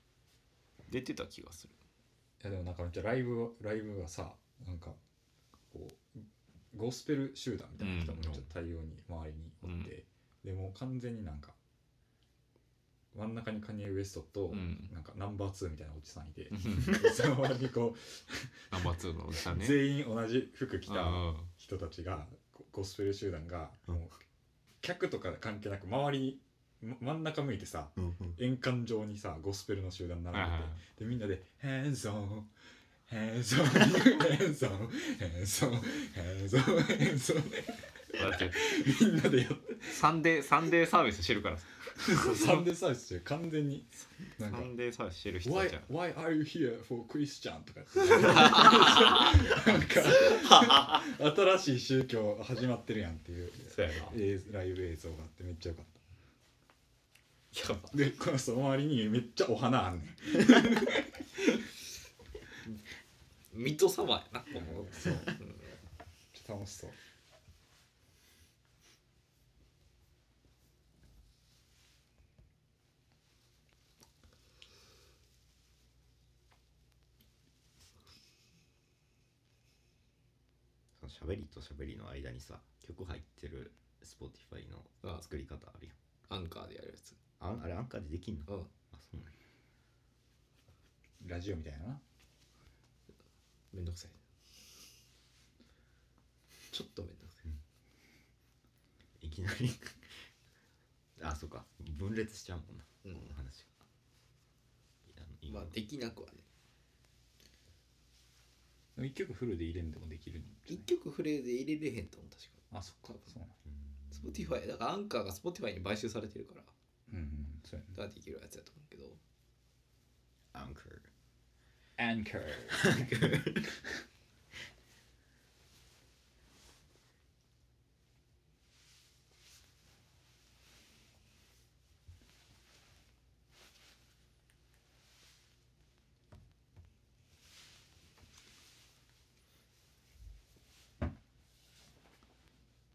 出てた気がするやでもなんかめっちゃライブライブがさなんかこうゴスペル集団みたいな人もめっちゃ大量に周りにおって、でもう完全になんか真ん中にカニエ・ウエストと、うんなんかナンバー2みたいなおじさんいて、うんその周りにこうナンバーツーのおじさんね全員同じ服着うたん人たちがゴゴスペル集団がうんもう客とか関係なく周りま真ん中向いてさえうん円環状にさゴスペルの集団並んはいはいはでてでみんなで「ヘンソンヘンソンヘンソンヘンソンヘンソンヘンソン」いだってみん なでやってサンデーサンデーサービスしてるからさサンデーサービス中完全になんサかンデーサービスしてる「人た Why, ちやん why are you here for Christian?」とかやって なんか新しい宗教始まってるやんっていうそうやなえーライブ映像があってめっちゃ良かっやばたでこの人周りにめっちゃお花あんねん水戸様やなこのそうちょっと楽しそうその喋りと喋りの間にさ曲入ってる Spotify あの作り方あるやんアンカーでやるやつあんあれアンカーでできんのうんあそうなんやラジオみたいななめんどくさいちょっとめんどくさいいきなりあそうか分裂しちゃうもんな、うんこの話がいや今まあのできなくはねでも一曲フルで入れんでもできるんじゃ一ない曲フレーズ入れれへんと思う確かあそっかそうなんうんスポティファイだからアンカーがスポティファイに買収されてるからうんうんそうやだからできるやつやと思うけどアンカーねアンカーはい